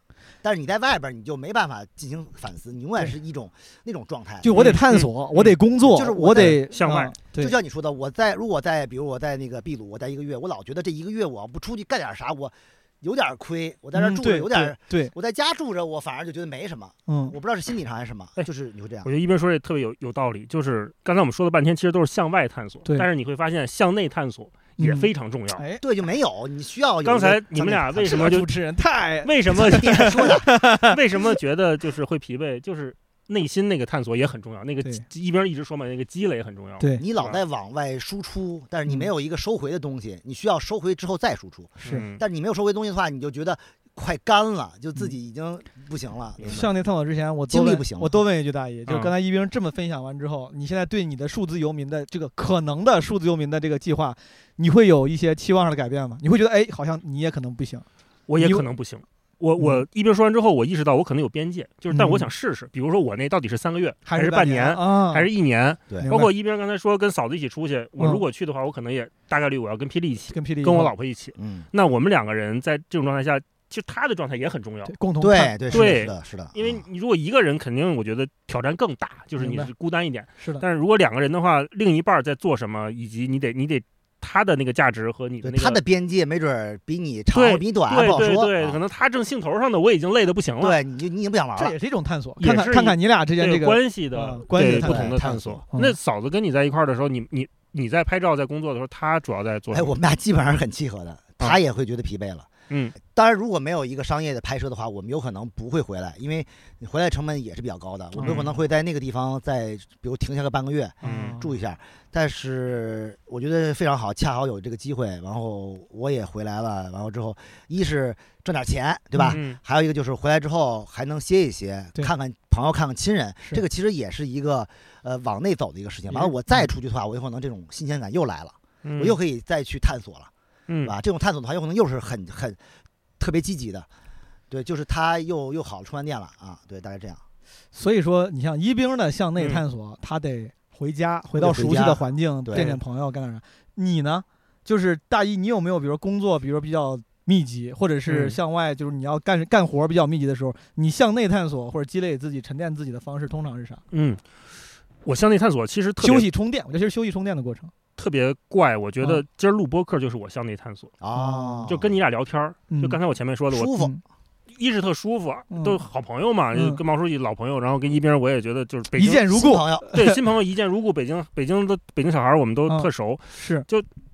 但是你在外边儿你就没办法进行反思，你永远是一种那种状态。就嗯我得探索，我得工作，就是我我得向外啊对就，像你说的，我在如果在比如我在那个秘鲁，我待一个月，我老觉得这一个月我不出去干点啥，我有点亏。我在这儿嗯住着对有点儿，对，对我在家住着，我反而就觉得没什么。嗯我不知道是心理上还是什么哎，就是你会这样我。觉得一边说这特别有有道理，就是刚才我们说了半天，其实都是向外探索，对但是你会发现向内探索也嗯非常重要。哎，对，就没有你需要有一个刚才层你们面俩为什这么就主持人太为什么你也 说的为什么觉得就是会疲惫，就是内心那个探索也很重要，那个对积一边一直说嘛，那个积累很重要。对你老在往外输出，但是你没有一个收回的东西，你需要收回之后再输出。是嗯但是你没有收回东西的话，你就觉得快干了，就自己已经不行了。嗯明白上那探索之前，我多精力问不行了我多问一句，大爷，就是嗯刚才一冰这么分享完之后，你现在对你的数字游民的这个可能的数字游民的这个计划，你会有一些期望上的改变吗？你会觉得，哎，好像你也可能不行。我也你嗯可能不行。我我一边说完之后，我意识到我可能有边界，就是但我想试试，比如说我那到底是三个月还是半半年，啊，还是一年，对明白包括一边刚才说跟嫂子一起出去，我嗯如果去的话，我可能也大概率我要跟霹雳一起，跟霹雳跟我一块老婆一起。嗯，那我们两个人在这种状态下，其实她的状态也很重要对，共同对看对对是的，是的，因为嗯你如果一个人，肯定我觉得挑战更大，就是你明白是孤单一嗯点。是的，但是如果两个人的话，另一半儿在做什么，以及你得你得他的那个价值和你的对那个他的边界没准儿比你长对比你短，不对好对说。对，啊可能他正兴头上的，我已经累得不行了。对，你就你已经不想玩这了。也是一种探索，也看看是一看看你俩之间这对个关系啊的关系的对探不索同的探探索索。嗯那嫂子跟你在一块儿的时候，你你你在拍照在工作的时候，他主要在做哎，什么？我们俩基本上是很契合的，他也会觉得疲惫了。嗯，当然，如果没有一个商业的拍摄的话，我们有可能不会回来，因为你回来成本也是比较高的。我们有可能会在那个地方再，比如停下个半个月嗯住一下。但是我觉得非常好，恰好有这个机会，然后我也回来了，然后之后一是挣点钱，对吧？嗯还有一个就是回来之后还能歇一歇，对看看朋友，看看亲人，是这个其实也是一个呃往内走的一个事情。完了，嗯我再出去的话，我有可能这种新鲜感又来了，嗯我又可以再去探索了。嗯对吧？这种探索的话，有可能又是很很特别积极的，对，就是它又又好了，充完电了啊，对，大概这样。所以说，你像一冰呢，向内嗯探索，他得回家，回得到回熟悉家的环境，对见见朋友，干点啥。你呢，就是大一，你有没有比如工作，比如说比较密集，或者是嗯向外，就是你要干干活比较密集的时候，你向内探索或者积累自己、沉淀自己的方式，通常是啥？嗯，我向内探索其实特休别息充电，我觉得其实休息充电的过程。特别怪。我觉得嗯今儿录播客就是我向内探索，哦，就跟你俩聊天儿，嗯就刚才我前面说的，我舒服，嗯一是特舒服啊嗯，都是好朋友嘛，嗯就跟毛书记老朋友，然后跟一冰儿我也觉得就是北一京见如新故，朋友，对新朋友一见如故，北京北京的北京小孩儿我们都嗯特熟，是，